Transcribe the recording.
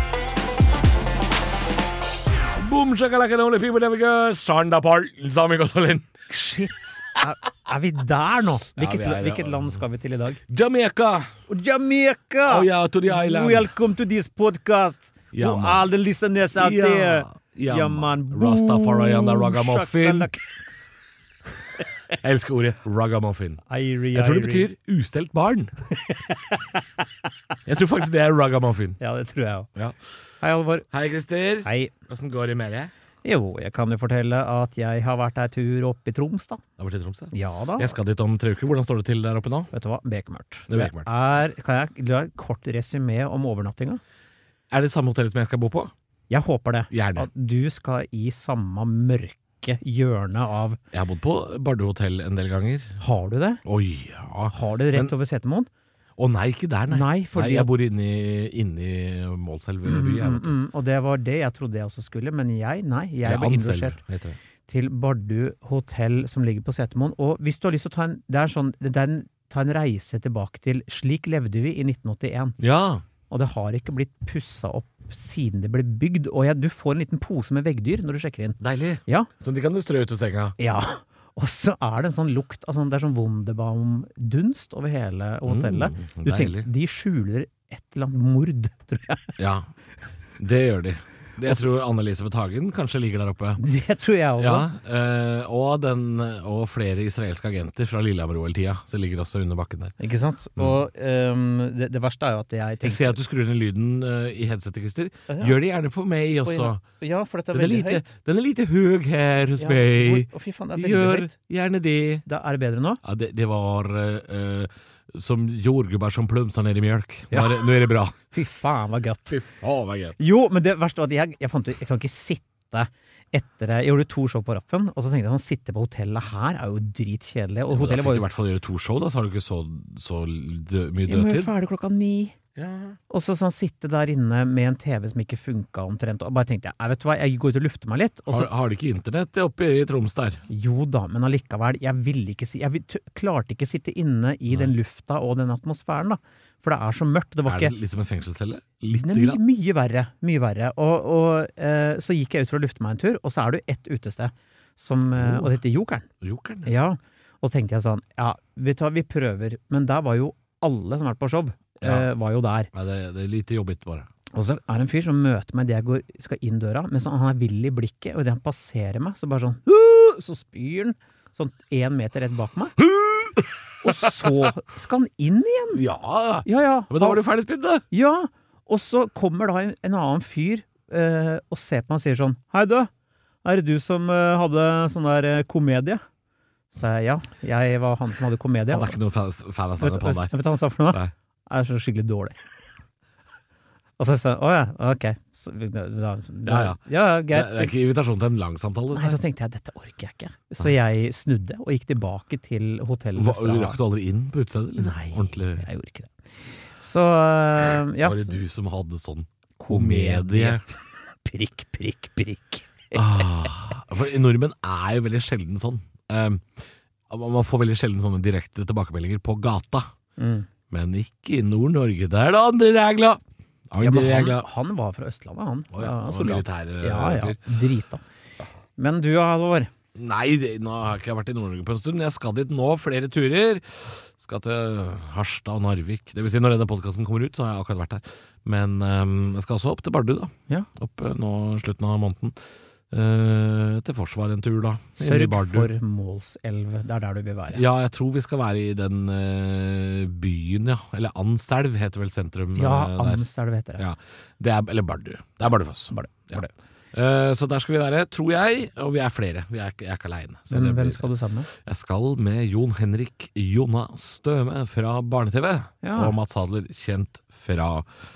Boom, shakalaka, only people never go. Sanda Parl, Sami Gotalin. Shit. Er, er vi der nå? Hvilket, vi er det, hvilket og- land skal vi til i dag? Jamaica. Og Jamaica! Oh, yeah, to the island. Welcome to this podcast. Ja, to man. all the listeners out Ja, there. ja, Ja, man. man. Rastafari and the Boom, ragamuffin. shakalaka. Jeg elsker ordet ragamuffin. Airy, Jeg tror det airy. betyr ustelt barn. Jeg tror faktisk det er ragamuffin. Ja, det tror jeg òg. Ja. Hei, Alvor. Hei, Christer. Hei. Åssen går det med deg? Jo, jeg kan jo fortelle at jeg har vært ei tur opp i Troms, da. Det har vært i Tromsø. Ja da. Jeg skal dit om tre uker. Hvordan står det til der oppe nå? Vet du hva? Bekmørkt. Det er bekmørkt. Er, kan jeg la et kort resymé om overnattinga? Er det samme hotellet som jeg skal bo på? Jeg håper det. Gjerne. At du skal i samme mørke hjørne av Jeg har bodd på Bardu hotell en del ganger. Har du det? Oi, ja. Har du det rett Men- over Setermoen? Å nei, ikke der, nei. Nei, fordi- jeg bor inni, inni Målselv by. Jeg, Mm, vet du. mm, og det var det jeg trodde jeg også skulle, men jeg, nei. Mm. Jeg Eller ble Anselv, innlosjert heter det. til Bardu hotell som ligger på Setermoen. Og hvis du har lyst til å ta en, det er sånn, det er en, ta en reise tilbake til Slik levde vi i 1981. Ja. Og det har ikke blitt pussa opp siden det ble bygd. Og jeg, du får en liten pose med veggdyr når du sjekker inn. Deilig. Ja. Så de kan du strø ut av senga. Ja. Og så er det en sånn lukt av sånn, Det er sånn Wunderbaum-dunst over hele hotellet. Mm, du deilig. tenker, De skjuler et eller annet mord, tror jeg. Ja, det gjør de. Jeg tror Anne-Elisabeth Hagen kanskje ligger der oppe. Det tror jeg også. Ja, eh, og, den, og flere israelske agenter fra Lillehammer-OL-tida som ligger også under bakken der. Ikke sant? Og ehm, det, det verste er jo at jeg Jeg tenker ser at du skrur ned lyden eh, i headsetet, Christer. Ja. Gjør det gjerne på meg også. Ja, for dette er Den er veldig lite, høyt. den er lite høg her hos Ja, meg. hvor- Å, fy faen, det er veldig Gjør høyt. gjerne det. Da er det bedre nå? Ja, det, det var eh, eh, som jordgubber som plumsa ned i mjølk. Nå, Ja. er det, nå er det bra. Fy faen, hva godt. Fy faen, hva gøy. Jo, men det verste var at jeg, jeg fant ut Jeg kan ikke sitte etter Jeg gjorde to show på rappen, og så tenkte jeg sånn Sitte på hotellet her er jo dritkjedelig. Og Da fikk hotellet var du i jo hvert fall gjøre to show, da, så har du ikke så, så dø, mye Jeg må jo dødtid. ferdig klokka ni. Og så sånn sitte der inne med en TV som ikke funka omtrent, og bare tenkte jeg, «Nei, vet du hva, jeg går ut og lufter meg litt. Og så, Har, har de ikke internett oppe i Troms der? jo da, men allikevel, jeg ville ikke si Jeg vil- t klarte ikke sitte inne i den lufta og den atmosfæren, da. For det er så mørkt. Det var Er ikke det litt som en fengselscelle? Litt Det er mye, grann. mye verre. Mye verre. Og, og eh, så gikk jeg ut for å lufte meg en tur, og så er det jo ett utested, som, eh, Oh. og det heter Jokeren. Jokeren? Ja. Og tenkte jeg sånn, ja, vet du hva, vi prøver. Men der var jo alle som har vært på show, eh, Ja. var jo der. Nei, det, det er lite jobbigt bare. Og så er det en fyr som møter meg idet jeg går, skal inn døra, men så, han er vill i blikket, og idet han passerer meg, så bare sånn «Huh!» Så spyr han sånn én meter rett bak meg. Og så skal han inn igjen! Ja! Ja, ja. Men da var du ferdig spidd, da! Ja! Og så kommer da en, en annen fyr eh, og ser på meg og sier sånn Hei, du! Er det du som eh, hadde sånn der eh, komedie? Så jeg ja, jeg var han som hadde komedie. Han er ikke noen fan, fan av Vet standup, vet- han vet der. du hva han sa for noe? Nei. er så skikkelig dårlig. Og så sa jeg å ja, ok. Så, da, da, Ja, ja. ja, Det, greit. det er ikke invitasjon til en lang samtale. Nei, så tenkte jeg dette orker jeg ikke. Så jeg snudde og gikk tilbake til hotellet. Hva, fra- rakk du aldri inn på utestedet? Liksom? Nei, Ordentlig. jeg gjorde ikke det. Så øh, ja. Var det du som hadde sånn komedie? Prikk, prikk, prikk. Ah, for nordmenn er jo veldig sjelden sånn. Um, man får veldig sjelden sånne direkte tilbakemeldinger på gata. Mm. Men ikke i Nord-Norge. Der er det andre regler! Andre Ja, men han, regler. han var fra Østlandet, han. Å ja, han var soldat. militær, øh, ja, ja. fyr. Drita. Men du, Halvor. Nei, det, nå har jeg ikke vært i Nord-Norge på en stund. Jeg skal dit nå, flere turer. Skal til Harstad og Narvik. Det vil si, når denne podkasten kommer ut, så har jeg akkurat vært der. Men ehm, jeg skal også opp til Bardu, da. Ja. Opp eh, nå slutten av måneden. Eh, til Forsvaret en tur, da. Inne i Sørg Bardu. for Målselv. Det er der du vil være. Ja, jeg tror vi skal være i den eh, byen, ja. Eller Anselv heter vel sentrum Ja, eh, der. Amselv heter det. Ja. Det er, eller Bardu. Det er Bardufoss. Bardu, Ja. Eh, så der skal vi være, tror jeg. Og vi er flere. Vi er, ikke- jeg er ikke aleine. Hvem, hvem skal du sammen med? Jeg skal med Jon Henrik Jonna Støme fra Barne-TV. Ja. Og Mats Hadler, kjent fra